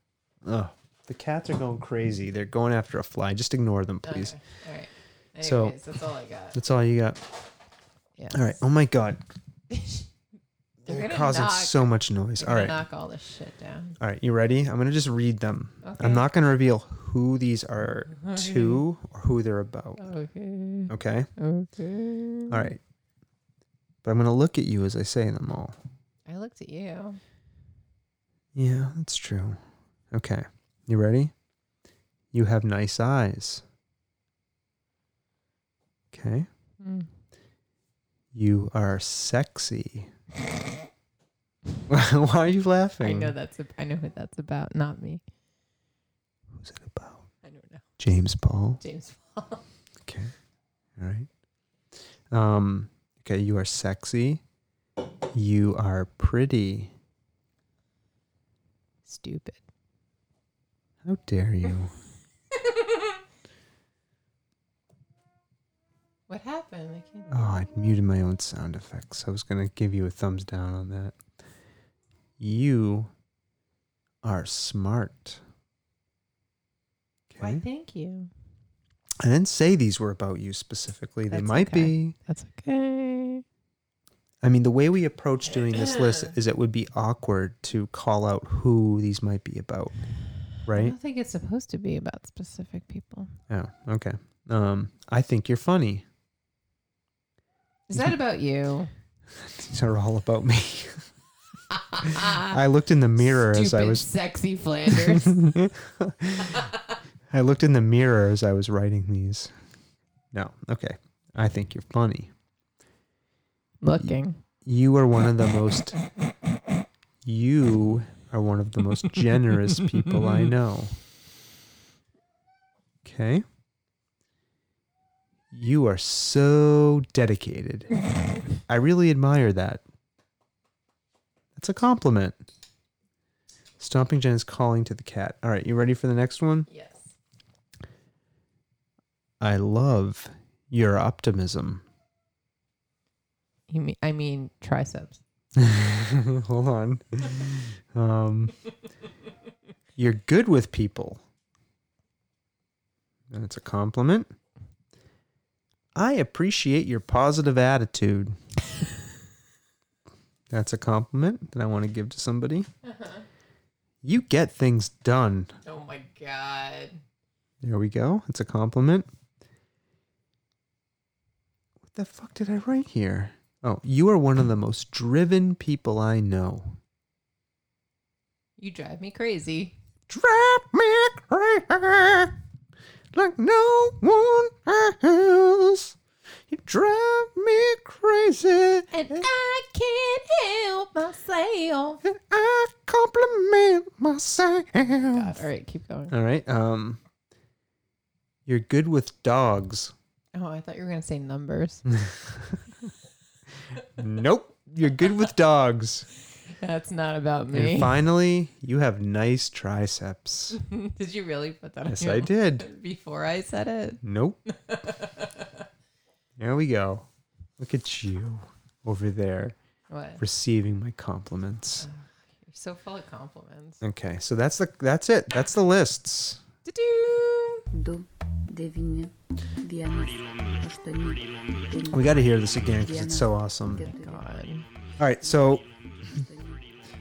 Ugh. The cats are going crazy. They're going after a fly. Just ignore them, please. Okay, All right. Anyways, So- that's all I got. That's all you got. Yeah. All right. Oh my god. You're They're gonna causing knock- so much noise. you're All right. gonna Knock all this shit down. All right, you ready? I'm going to just read them. Okay. I'm not going to reveal who these are to or who they're about. Okay. Okay? Okay. All right. But I'm going to look at you as I say them all. I looked at you. Yeah, that's true. Okay. You ready? You have nice eyes. Okay. Mm. You are sexy. Why are you laughing? I know that's. A, I know what that's about. Not me. Who's it about? I don't know. James Paul. James Paul. Okay. All right. Um, okay, you are sexy. You are pretty. Stupid. How dare you? What happened? I can't. Oh, I muted my own sound effects. I was going to give you a thumbs down on that. You are smart. Why, Okay. thank you. I didn't say these were about you specifically. They That's might okay. be. That's okay. I mean, the way we approach doing this list is it would be awkward to call out who these might be about, I right? don't think it's supposed to be about specific people. Oh, okay. Um, I think you're funny. Is that about you? These are all about me. I looked in the mirror as I Ah, Stupid, was. sexy Flanders. I looked in the mirror as I was writing these. No, okay. I think you're funny. Looking. You are one of the most. You are one of the most generous people I know. Okay. You are so dedicated. I really admire that. That's a compliment. Stomping Jen is calling to the cat. All right, you ready for the next one? Yes. I love your optimism. You mean? I mean triceps. Hold on. Um, you're good with people. That's a compliment. I appreciate your positive attitude. That's a compliment that I want to give to somebody. You get things done. Oh my god. There we go. That's a compliment. What the fuck did I write here? Oh, you are one of the most driven people I know. You drive me crazy. Trap me crazy like no one else. You drive me crazy, And I can't help myself. and I compliment myself. God. All right, keep going. All right. Um, you're good with dogs. Oh, I thought you were gonna say numbers. Nope. You're good with dogs. That's not about And me. finally, you have nice triceps. did you really put that? on Yes, your I did. Before I said it. Nope. There we go. Look at you over there What? You're receiving my compliments. so full of compliments. Okay, so that's the that's it. That's the lists. Do-do. du, devyni, vienas, aštuoni, penki, We got to hear this again because it's so awesome. keturi, God. All right, so